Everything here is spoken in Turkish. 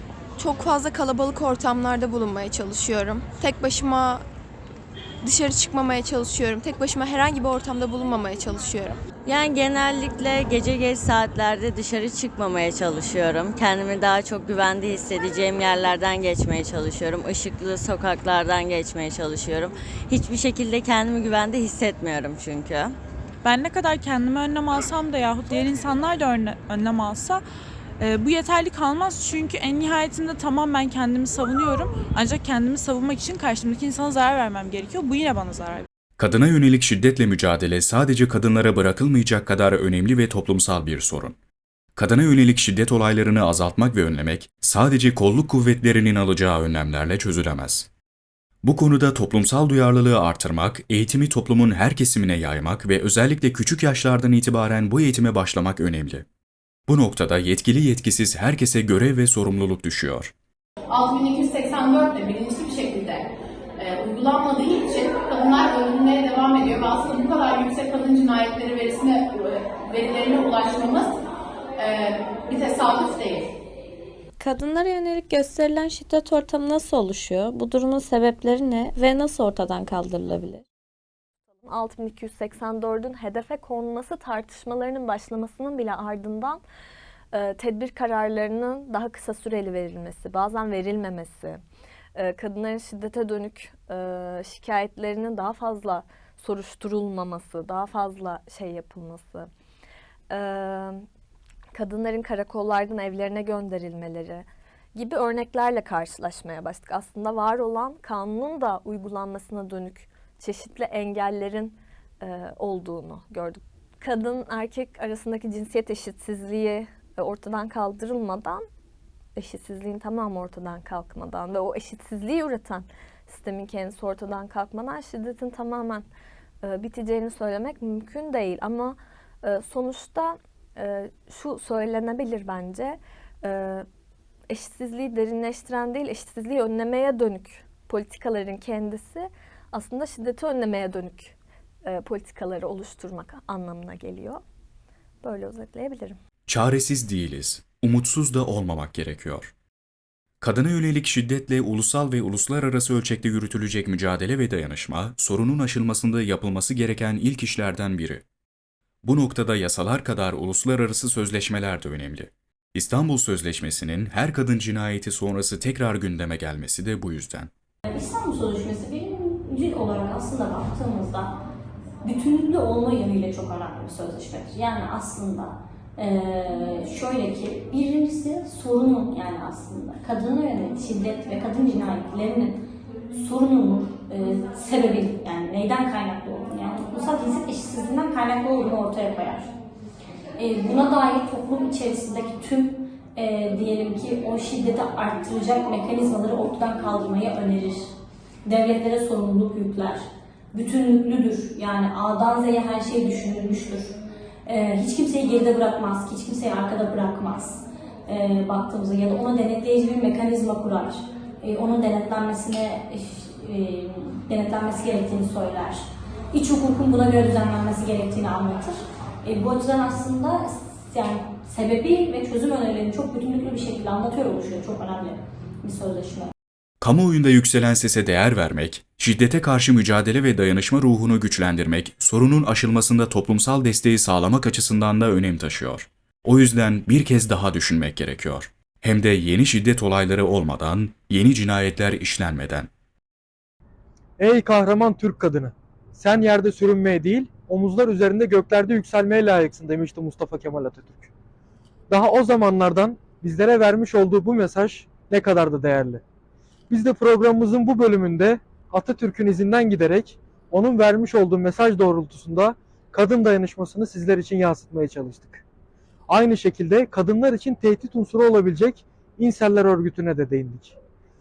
çok fazla kalabalık ortamlarda bulunmaya çalışıyorum. Tek başıma dışarı çıkmamaya çalışıyorum. Tek başıma herhangi bir ortamda bulunmamaya çalışıyorum. Yani genellikle gece geç saatlerde dışarı çıkmamaya çalışıyorum. Kendimi daha çok güvende hissedeceğim yerlerden geçmeye çalışıyorum. Işıklı sokaklardan geçmeye çalışıyorum. Hiçbir şekilde kendimi güvende hissetmiyorum çünkü. Ben ne kadar kendime önlem alsam da yahut diğer insanlar da önle- önlem alsa e, bu yeterli kalmaz. Çünkü en nihayetinde tamam ben kendimi savunuyorum. Ancak kendimi savunmak için karşımdaki insana zarar vermem gerekiyor. Bu yine bana zarar Kadına yönelik şiddetle mücadele sadece kadınlara bırakılmayacak kadar önemli ve toplumsal bir sorun. Kadına yönelik şiddet olaylarını azaltmak ve önlemek sadece kolluk kuvvetlerinin alacağı önlemlerle çözülemez. Bu konuda toplumsal duyarlılığı artırmak, eğitimi toplumun her kesimine yaymak ve özellikle küçük yaşlardan itibaren bu eğitime başlamak önemli. Bu noktada yetkili yetkisiz herkese görev ve sorumluluk düşüyor. 6284 de bilinçli bir şekilde e, uygulanmadığı için kadınlar öldürülmeye devam ediyor ve aslında bu kadar yüksek kadın cinayetleri verisine, verilerine ulaşmamız e, bir tesadüf değil. Kadınlara yönelik gösterilen şiddet ortamı nasıl oluşuyor? Bu durumun sebepleri ne ve nasıl ortadan kaldırılabilir? 6284'ün hedefe konması tartışmalarının başlamasının bile ardından e, tedbir kararlarının daha kısa süreli verilmesi, bazen verilmemesi, e, kadınların şiddete dönük e, şikayetlerinin daha fazla soruşturulmaması, daha fazla şey yapılması, e, kadınların karakollardan evlerine gönderilmeleri gibi örneklerle karşılaşmaya başladık. Aslında var olan kanunun da uygulanmasına dönük çeşitli engellerin e, olduğunu gördük. Kadın erkek arasındaki cinsiyet eşitsizliği ortadan kaldırılmadan, eşitsizliğin tamamı ortadan kalkmadan ve o eşitsizliği üreten sistemin kendisi ortadan kalkmadan şiddetin tamamen e, biteceğini söylemek mümkün değil. Ama e, sonuçta e, şu söylenebilir bence, e, eşitsizliği derinleştiren değil, eşitsizliği önlemeye dönük politikaların kendisi aslında şiddeti önlemeye dönük e, politikaları oluşturmak anlamına geliyor. Böyle özetleyebilirim. Çaresiz değiliz, umutsuz da olmamak gerekiyor. Kadına yönelik şiddetle ulusal ve uluslararası ölçekte yürütülecek mücadele ve dayanışma, sorunun aşılmasında yapılması gereken ilk işlerden biri. Bu noktada yasalar kadar uluslararası sözleşmeler de önemli. İstanbul Sözleşmesi'nin her kadın cinayeti sonrası tekrar gündeme gelmesi de bu yüzden. İstanbul Sözleşmesi birinci olarak aslında baktığımızda bütünlüklü olma yönüyle çok önemli bir sözleşmedir. Yani aslında eee, şöyle ki birincisi sorunun yani aslında kadına yönelik şiddet ve kadın cinayetlerinin sorununun eee sebebi yani neyden kaynaklı olduğunu yani toplumsal cinsiyet eşitsizliğinden kaynaklı olduğunu ortaya koyar. E, buna dair toplum içerisindeki tüm e, diyelim ki o şiddeti arttıracak mekanizmaları ortadan kaldırmayı önerir. Devletlere sorumluluk yükler. Bütünlüklüdür. Yani A'dan Z'ye her şey düşünülmüştür. E, hiç kimseyi geride bırakmaz, hiç kimseyi arkada bırakmaz. E, baktığımızda ya da ona denetleyici bir mekanizma kurar. E, onun denetlenmesine e, denetlenmesi gerektiğini söyler. İç hukukun buna göre düzenlenmesi gerektiğini anlatır. E, bu açıdan aslında yani sebebi ve çözüm önerilerini çok bütünlüklü bir şekilde anlatıyor oluşuyor. Çok önemli bir sözleşme. Kamuoyunda yükselen sese değer vermek, şiddete karşı mücadele ve dayanışma ruhunu güçlendirmek, sorunun aşılmasında toplumsal desteği sağlamak açısından da önem taşıyor. O yüzden bir kez daha düşünmek gerekiyor. Hem de yeni şiddet olayları olmadan, yeni cinayetler işlenmeden. Ey kahraman Türk kadını! Sen yerde sürünmeye değil, omuzlar üzerinde göklerde yükselmeye layıksın demişti Mustafa Kemal Atatürk. Daha o zamanlardan bizlere vermiş olduğu bu mesaj ne kadar da değerli. Biz de programımızın bu bölümünde Atatürk'ün izinden giderek onun vermiş olduğu mesaj doğrultusunda kadın dayanışmasını sizler için yansıtmaya çalıştık. Aynı şekilde kadınlar için tehdit unsuru olabilecek İnseller Örgütü'ne de değindik.